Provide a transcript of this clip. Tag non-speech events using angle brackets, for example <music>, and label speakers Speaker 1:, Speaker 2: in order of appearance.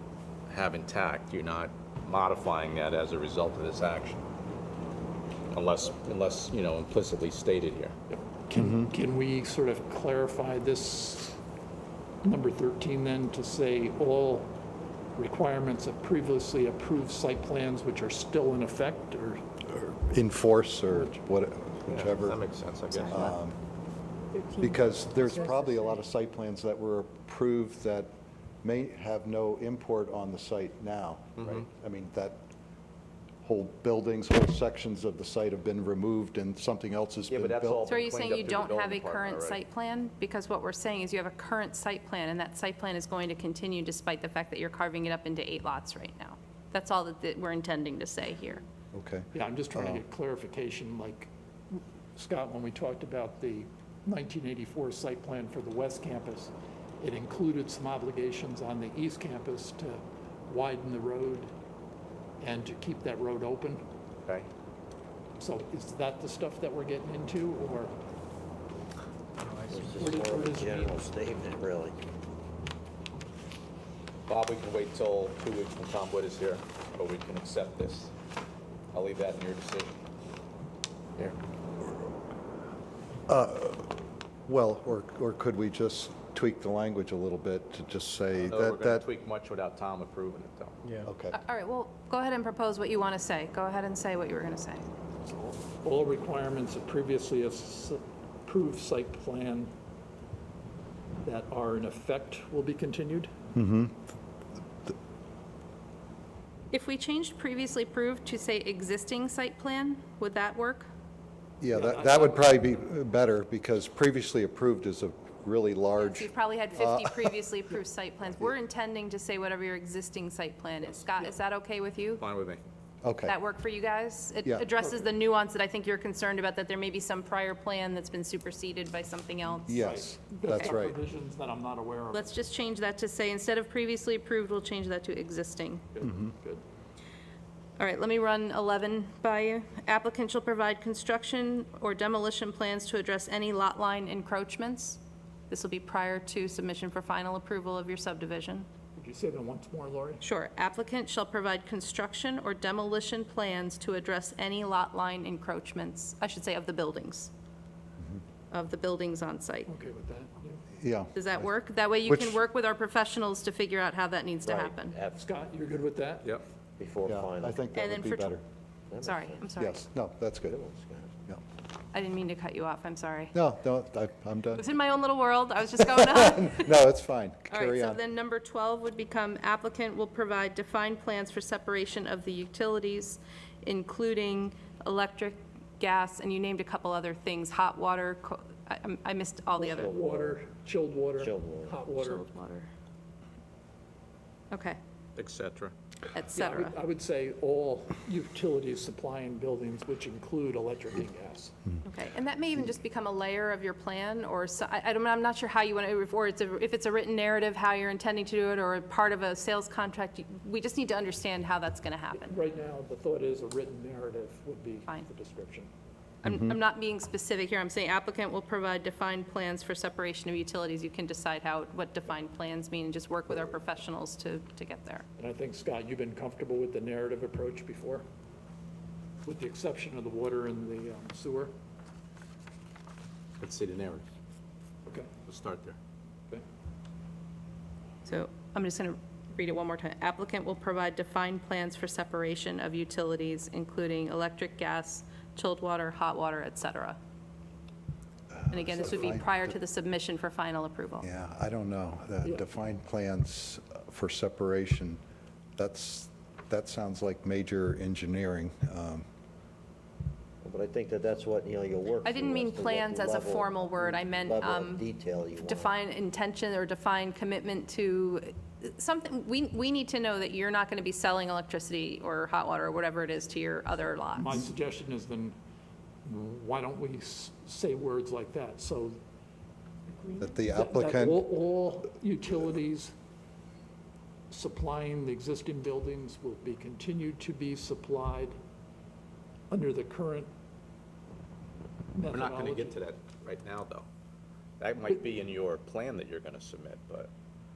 Speaker 1: have intact. You're not modifying that as a result of this action. Unless, unless, you know, implicitly stated here.
Speaker 2: Can, can we sort of clarify this number 13 then to say all requirements of previously approved site plans which are still in effect or?
Speaker 3: enforce or what,
Speaker 1: That
Speaker 3: whichever,
Speaker 1: makes sense, I guess.
Speaker 3: because there's probably a lot of site plans that were approved that may have no import on the site now,
Speaker 1: Mm-hmm.
Speaker 3: right? I mean, that whole buildings, whole sections of the site have been removed and something else has
Speaker 1: Yeah,
Speaker 3: been
Speaker 1: but
Speaker 3: built.
Speaker 1: that's all-
Speaker 4: So are you
Speaker 1: Cleaned
Speaker 4: saying
Speaker 1: up
Speaker 4: you
Speaker 1: through the
Speaker 4: don't have a
Speaker 1: building department
Speaker 4: current
Speaker 1: already.
Speaker 4: site plan? Because what we're saying is you have a current site plan, and that site plan is going to continue despite the fact that you're carving it up into eight lots right now. That's all that- that we're intending to say here.
Speaker 3: Okay,
Speaker 2: Yeah, I'm just trying to get clarification, like, Scott, when we talked about the 1984 site plan for the West Campus, it included some obligations on the East Campus to widen the road and to keep that road open.
Speaker 1: Okay.
Speaker 2: So is that the stuff that we're getting into, or?
Speaker 5: It's just more of a general statement, really.
Speaker 1: Bob, we can wait till two weeks when Tom Wood is here, or we can accept this. I'll leave that in your decision. Here.
Speaker 3: well, or, or could we just tweak the language a little bit to just say
Speaker 1: Although Oh, we're
Speaker 3: that,
Speaker 1: going
Speaker 3: that,
Speaker 1: to tweak much without Tom approving it, though.
Speaker 3: okay.
Speaker 4: A- Uh, All right, well, go ahead and propose what you want to say. Go ahead and say what you were going to say.
Speaker 2: All requirements of previously as- approved site plan that are in effect will be continued?
Speaker 4: If we changed previously approved to say existing site plan, would that work?
Speaker 3: Yeah, that, that would probably be better, because previously approved is a really large.
Speaker 4: You've probably had
Speaker 1: Uh, <laughs>
Speaker 4: 50 previously approved site plans. We're intending to say whatever your existing site plan is. Scott, is that okay with you?
Speaker 1: Fine with me.
Speaker 3: Okay.
Speaker 4: That work for you guys? It
Speaker 3: Yeah.
Speaker 4: addresses the nuance that I think you're concerned about, that there may be some prior plan that's been superseded by something else.
Speaker 3: Yes, that's
Speaker 2: Some
Speaker 3: right.
Speaker 2: Provisions that I'm not aware of.
Speaker 4: Let's just change that to say, instead of previously approved, we'll change that to existing.
Speaker 2: Good.
Speaker 4: All right, let me run 11 by you. Applicant shall provide construction or demolition plans to address any lot line encroachments. This will be prior to submission for final approval of your subdivision.
Speaker 2: Could you say that once more, Lori?
Speaker 4: Sure, applicant shall provide construction or demolition plans to address any lot line encroachments, I should say of the buildings,
Speaker 3: Mm-hmm.
Speaker 4: of the buildings on site.
Speaker 2: Okay with that? yeah.
Speaker 3: Yeah,
Speaker 4: Does that work? That way you
Speaker 3: Mm-hmm. Which-
Speaker 4: can work with our professionals to figure out how that needs to
Speaker 5: Right.
Speaker 4: happen.
Speaker 5: Have-
Speaker 2: Scott, you're good with that?
Speaker 1: Yep.
Speaker 5: Before
Speaker 3: yeah,
Speaker 5: final.
Speaker 3: I think that
Speaker 4: And
Speaker 3: would
Speaker 4: then
Speaker 3: be
Speaker 4: for, tw-
Speaker 3: better.
Speaker 4: sorry, I'm sorry.
Speaker 3: Yes, no, that's good. Yeah.
Speaker 4: I didn't mean to cut you off, I'm sorry. I
Speaker 3: No, no, I- I'm
Speaker 4: <laughs>
Speaker 3: done.
Speaker 4: was in my own little world, I was just going <laughs> on.
Speaker 3: No, it's fine.
Speaker 4: All right,
Speaker 3: Carry
Speaker 4: so
Speaker 3: on.
Speaker 4: then number 12 would become applicant will provide defined plans for separation of the utilities, including electric, gas, and you named a couple other things, hot water, co- I- I'm- I missed all the other.
Speaker 2: Water, chilled water.
Speaker 5: Chilled water.
Speaker 2: Hot water.
Speaker 4: Chilled water. Okay,
Speaker 1: Et cetera.
Speaker 4: et
Speaker 2: Yeah, I would-
Speaker 4: cetera.
Speaker 2: I would say all utilities supplying buildings, which include electric and gas.
Speaker 4: Okay, and that may even just become a layer of your plan, or, so- I I don't, I'm not sure how you want to, or it's, a- if it's a written narrative, how you're intending to do it, or a part of a sales contract, you- we just need to understand how that's going to happen.
Speaker 2: Right now, the thought is a written narrative would be
Speaker 4: Fine.
Speaker 2: the description.
Speaker 4: I'm, I'm not being specific here, I'm saying applicant will provide defined plans for separation of utilities. You can decide how, what defined plans mean, and just work with our professionals to, to get there.
Speaker 2: And I think, Scott, you've been comfortable with the narrative approach before, with the exception of the water and the um, sewer?
Speaker 1: Let's see the narrative.
Speaker 2: Okay.
Speaker 1: Let's start there.
Speaker 2: okay.
Speaker 4: So I'm just going to read it one more time. Applicant will provide defined plans for separation of utilities, including electric, gas, chilled water, hot water, et cetera. And again, this would be
Speaker 3: Defined-
Speaker 4: prior to the submission for final approval.
Speaker 3: Yeah, I don't know. The
Speaker 2: Yeah.
Speaker 3: Defined plans uh, for separation, that's, that sounds like major engineering. Um,
Speaker 5: But I think that that's what, you know, you'll work.
Speaker 4: I didn't
Speaker 5: through
Speaker 4: mean
Speaker 5: as to what
Speaker 4: plans as a
Speaker 5: level-
Speaker 4: formal word. I meant,
Speaker 5: level of
Speaker 4: um,
Speaker 5: Detail you want.
Speaker 4: define intention or define commitment to something, we, we need to know that you're not going to be selling electricity or hot water or whatever it is to your other
Speaker 2: My
Speaker 4: lots.
Speaker 2: suggestion is then, why don't we s- say words like that? So
Speaker 3: That the
Speaker 2: that- that
Speaker 3: applicant,
Speaker 2: all- All utilities supplying the existing buildings will be continued to be supplied under the current
Speaker 1: We're not going to
Speaker 2: methodology.
Speaker 1: get to that right now, though. That might be in your plan that you're going to submit, but